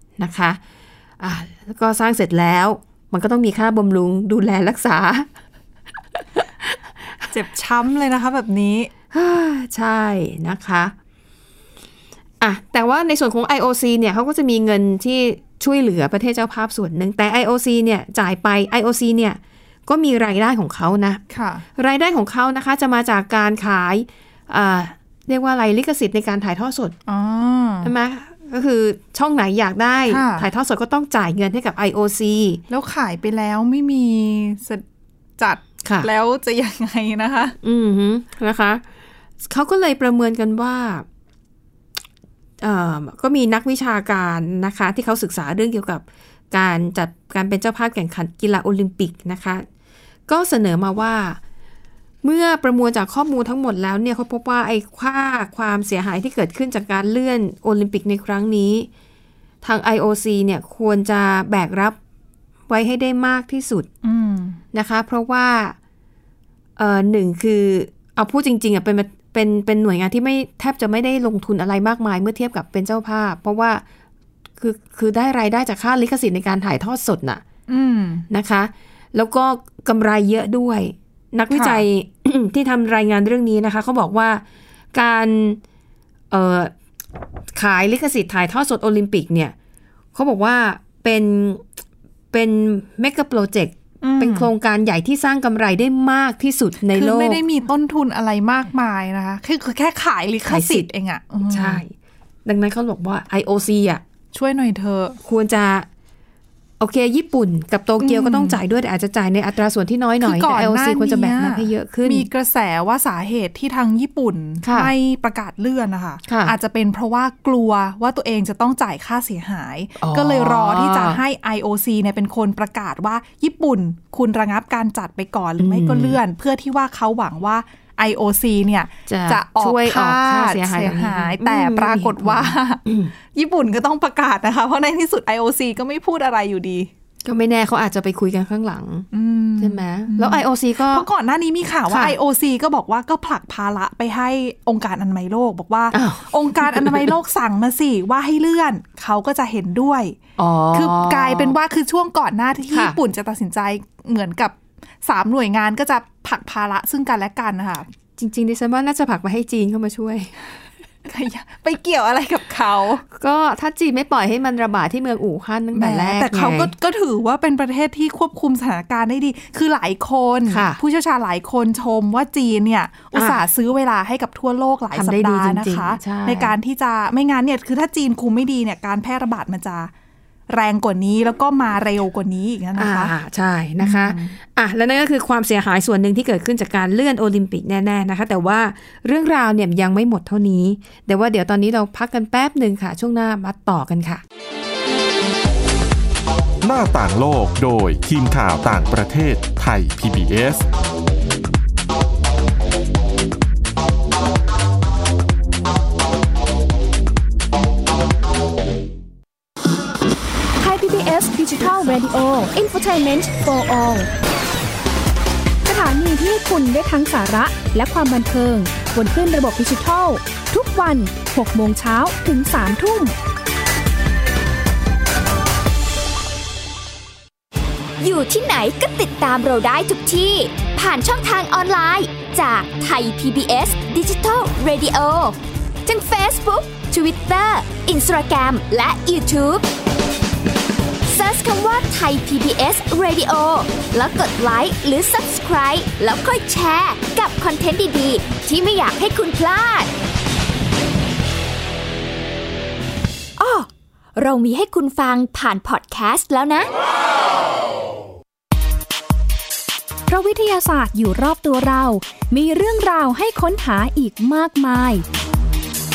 นะคะอ่ะแล้วก็สร้างเสร็จแล้ว มันก็ต้องมีค่าบำรุงดูแลรักษา เจ็บช้ำเลยนะคะ แบบนี้ ใช่นะคะอ่ะแต่ว่าในส่วนของ IOC เนี่ยเขาก็จะมีเงินที่ช่วยเหลือประเทศเจ้าภาพส่วนหนึ่ง แต่ IOC เนี่ยจ่ายไป IOC เนี่ยก็มีรายได้ของเขานะ ค่ะ รายได้ของเขานะคะจะมาจากการขายอ่าเรียกว่าอะไรลิขสิทธิ์ในการถ่ายทอดสด อ๋อ ใช่ไหมก็คือช่องไหนอยากได้ ค่ะ ถ่ายทอดสดก็ต้องจ่ายเงินให้กับ IOC แล้วขายไปแล้วไม่มีสจัด ค่ะ แล้วจะยังไงนะคะ อืมฮึนะคะ เขาก็เลยประเมินกันว่าเอ่อก็มีนักวิชาการนะคะ ที่เขาศึกษาเรื่องเกี่ยวกับการจัดการเป็นเจ้าภาพแข่งขันกีฬาโอลิมปิกนะคะ ก็เสนอมาว่า เมื่อประมวลจากข้อมูลทั้งหมดแล้วเนี่ยเขาพบว่าไอ้ค่าความเสียหายที่เกิดขึ้นจากการเลื่อนโอลิมปิกในครั้งนี้ ทาง IOC เนี่ยควรจะแบกรับไว้ให้ได้มากที่สุด อืม นะคะเพราะว่าเอ่อหนึ่งคือเอาพูดจริงๆอ่ะเป็นเป็นเป็นหน่วยงานที่ไม่แทบจะไม่ได้ลงทุนอะไรมากมาย เมื่อเทียบกับเป็นเจ้าภาพ เพราะว่าคือคือได้รายได้จากค่าลิขสิทธิ์ในการถ่ายทอดสดน่ะ อืม นะคะ แล้วก็กำไรเยอะด้วย นักวิจัย ที่ทำรายงานเรื่องนี้นะคะเขาบอกว่าการเอ่อขายลิขสิทธิ์ถ่ายทอดสดโอลิมปิกเนี่ยเขาบอกว่าเป็นเป็นเมกะโปรเจกต เป็นโครงการใหญ่ที่สร้างกำไรได้มากที่สุดใน คือ โลก ไม่ได้มีต้นทุนอะไรมากมายนะคะ คือคือแค่ขายลิข ขายสิ สิ ท ท ธิ์ ธิ์เองอะอืม ใช่ ดังนั้นเขาบอกว่า IOC อ่ะ ช่วยหน่อยเถอะ ควรจะ โอเค ญี่ปุ่นกับโตเกียว อืม ก็ต้องจ่ายด้วย แต่อาจจะจ่ายในอัตราส่วนที่น้อยหน่ คื อย ก่ แต่ อ IOC นหน้า ควรจะแบ่ง นี้ รับให้เยอะขึ้น มีกระแสว่าสาเหตุที่ทางญี่ปุ่น ค่ะ ไม่ประกาศเลื่อนนะคะ ค่ะ อาจจะเป็นเพราะว่ากลัวว่าตัวเองจะต้องจ่ายค่าเสียหาย อ๋อ ก็เลยรอที่จะให้ IOC เนี่ยเป็นคนประกาศว่าญี่ปุ่นคุณระงับการจัดไปก่อนหรือไม่ก็เลื่อน เพื่อที่ว่าเขาหวังว่า IOC เนี่ยจะออก ช่วยอ ค่า อกค่าเสียหาย เสีย แบบนี้ หาย แต่ อืม ปรากฏว่า อืม ญี่ปุ่นก็ต้องประกาศนะคะ เพราะในที่สุด IOC ก็ไม่พูดอะไรอยู่ดี ก็ไม่แน่เขาอาจจะไปคุยกันข้างหลัง อืม ใช่ไหมแล้ว IOC ก็ เพราะก่อนหน้านี้มีข่าวว่า ค่ะ IOC ก็บอกว่าก็ผลักภาระไปให้องค์การอนามัยโลก บอกว่า อ้าว องค์การอนามัยโลกสั่งมาสิ ว่าให้เลื่อน เขาก็จะเห็นด้วย อ๋อ คือกลายเป็นว่าคือช่วงก่อนหน้าที่ ค่ะ ญี่ปุ่นจะตัดสินใจเหมือนกับสามหน่วยงานก็จะผลักภาระซึ่งกันและกันนะคะ จริงๆดิฉันว่าน่าจะผลักไปให้จีนเข้ามาช่วย ไปเกี่ยวอะไรกับเขา ก็ถ้าจีนไม่ปล่อยให้มันระบาดที่เมืองอู่ฮั่นตั้งแต่แรก แต่เขาก็ ไง ก็ถือว่าเป็นประเทศที่ควบคุมสถานการณ์ได้ดี คือหลายคน ค่ะ ผู้เชี่ยวชาญหลายคนชมว่าจีนเนี่ย อุตส่าห์ซื้อเวลาให้กับทั่วโลกหลายสั ทำ ป ได้ดี ดาห์นะ จริงๆ คะ ใช่ ในการที่จะไม่งั้นเนี่ยคือถ้าจีนคุมไม่ดีเนี่ยการแพร่ระบาดมันจะแรงกว่านี้แล้วก็มาเร็วกว่านี้อีกนะคะ อ่าใช่นะคะอ่ะและนั่นก็คือความเสียหายส่วนหนึ่งที่เกิดขึ้นจากการเลื่อนโอลิมปิกแน่ๆนะคะ แต่ว่าเรื่องราวเนี่ยยังไม่หมดเท่านี้ แต่ว่าเดี๋ยวตอนนี้เราพักกันแป๊บหนึ่งค่ะ ช่วงหน้ามาต่อกันค่ะ หน้าต่างโลกโดยทีมข่าวต่างประเทศไทย PBS ไทย PBS Digital Radio Infotainment for All สถานีที่คุณได้ทั้งสาระและความบันเทิง บนขึ้นระบบดิจิทัล ทุกวัน 6 โมงเช้าถึง 3 ทุ่ม อยู่ที่ไหนก็ติดตามเราได้ทุกที่ ผ่านช่องทางออนไลน์ จากไทย PBS Digital Radio ทั้ง Facebook Twitter Instagram และ YouTube ร์ชคำว่าไทย PBS Radio แล้วกดไลค์หรือ Subscribe แล้วค่อยแชร์ กับคอนเทนต์ดีๆ ที่ไม่อยากให้คุณพลาดอ้อเรามีให้คุณฟังผ่านพอดแคสต์แล้วนะ เพราะวิทยาศาสตร์อยู่รอบตัวเรา มีเรื่องราวให้ค้นหาอีกมากมาย